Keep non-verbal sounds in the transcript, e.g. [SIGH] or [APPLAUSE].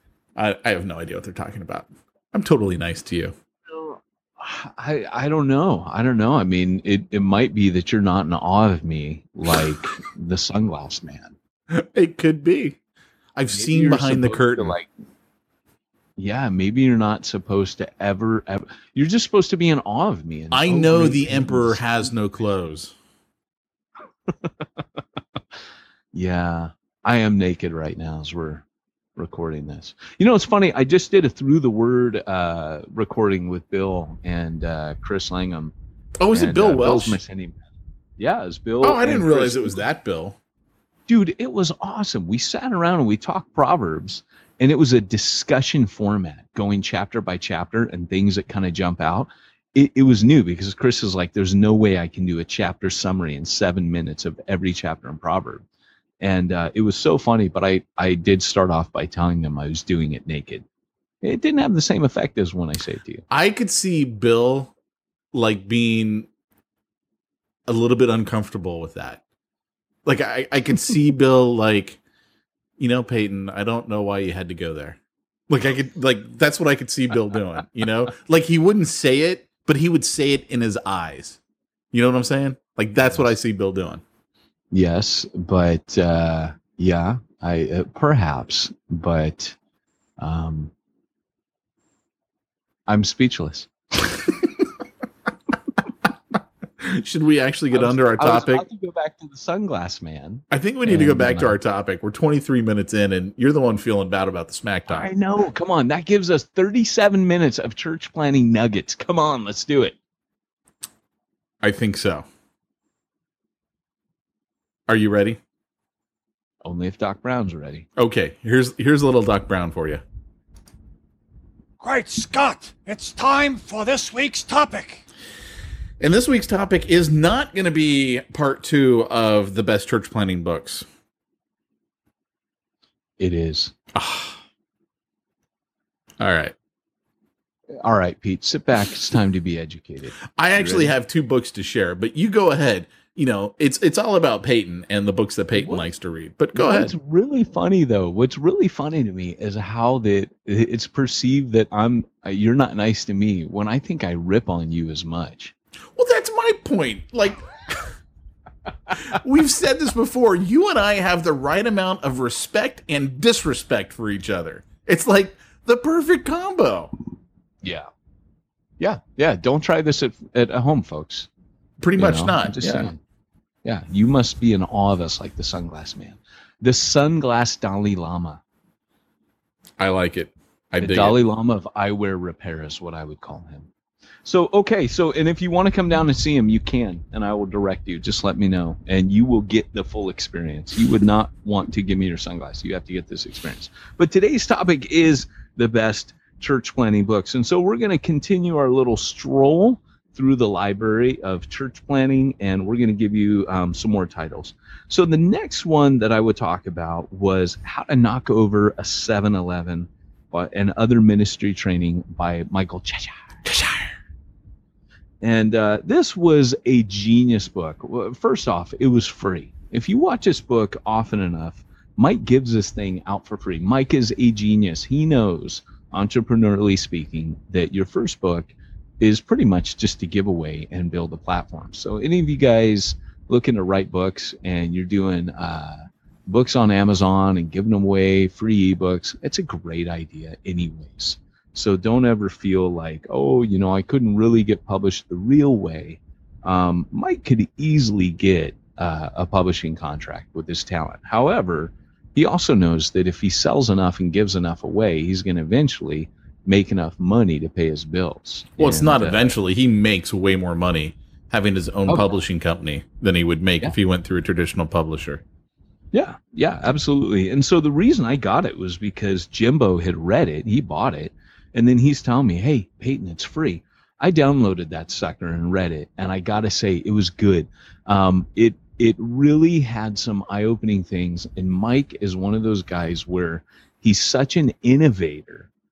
I, I have no idea what they're talking about. I'm totally nice to you. I I don't know. I don't know. I mean, it, it might be that you're not in awe of me like [LAUGHS] the sunglass man. It could be. I've Maybe seen behind the curtain. like yeah, maybe you're not supposed to ever, ever. You're just supposed to be in awe of me. I oh, know the emperor has no clothes. [LAUGHS] Yeah, I am naked right now as we're recording this. You know, it's funny. I just did a through the word uh, recording with Bill and uh, Chris Langham. Oh, is it Bill uh, Bill's Welsh? my sending. Yeah, it's Bill. Oh, I didn't realize Chris. it was that Bill. dude it was awesome we sat around and we talked proverbs and it was a discussion format going chapter by chapter and things that kind of jump out it, it was new because Chris is like, there's no way I can do a chapter summary in seven minutes of every chapter in Proverb. And uh, it was so funny, but I, I did start off by telling them I was doing it naked. It didn't have the same effect as when I say it to you. I could see Bill like being a little bit uncomfortable with that. Like I, I could see [LAUGHS] Bill like, you know, Peyton, I don't know why you had to go there. Like I could like that's what I could see Bill doing, you know? [LAUGHS] Like he wouldn't say it, but he would say it in his eyes. You know what I'm saying? Like that's what I see Bill doing. Yes, but uh, yeah, I uh, perhaps, but um, I'm speechless. [LAUGHS] Should we actually get was- under our I topic? about to go back to the sunglass man. I think we need to go back to uh, our topic. We're 23 minutes in, and you're the one feeling bad about the smack I know. Come on, that gives us 37 minutes of church planting nuggets. Come on, let's do it. I think so. Are you ready? Only if Doc Brown's ready. Okay, here's here's a little Doc Brown for you. Great Scott! It's time for this week's topic. And this week's topic is not going to be part two of the best church planting books. It is. Ah. All right. All right, Pete, sit back. It's time to be educated. I actually ready? have two books to share, but you go ahead. You know, it's it's all about Peyton and the books that Peyton What? likes to read. But go ahead. really funny though, what's really funny to me is how that it's perceived that I'm uh, you're not nice to me when I think I rip on you as much. Well, that's my point. Like we've said this before, you and I have the right amount of respect and disrespect for each other. It's like the perfect combo. Yeah. Yeah, yeah. Don't try this at at home, folks. Pretty You much know, not. Just yeah. saying. Yeah, you must be in awe of us like the sunglass man. The sunglass Dalai Lama. I like it. I the Dalai it. Lama of eyewear repair is what I would call him. So okay, so and if you want to come down and see him, you can, and I will direct you. Just let me know, and you will get the full experience. You would not want to give me your sunglasses. You have to get this experience. But today's topic is the best church planting books, and so we're going to continue our little stroll through the library of church planting, and we're going to give you um, some more titles. So the next one that I would talk about was how to knock over a 7-Eleven and other ministry training by Michael Cheshire. And uh, this was a genius book. First off, it was free. If you watch this book often enough, Mike gives this thing out for free. Mike is a genius. He knows, entrepreneurially speaking, that your first book is pretty much just to give away and build a platform. So, any of you guys looking to write books and you're doing uh, books on Amazon and giving them away, free ebooks, it's a great idea, anyways. So don't ever feel like, oh, you know, I couldn't really get published the real way. Um, Mike could easily get uh, a publishing contract with his talent. However, he also knows that if he sells enough and gives enough away, he's going to eventually make enough money to pay his bills. Well, it's not uh, eventually. He makes way more money having his own Okay. publishing company than he would make Yeah. if he went through a traditional publisher. Yeah, yeah, absolutely. And so the reason I got it was because Jimbo had read it, he bought it, and then he's telling me, "Hey, Peyton, it's free." I downloaded that sucker and read it, and I got to say, it was good. Um, it it really had some eye-opening things, and Mike is one of those guys where he's such an innovator.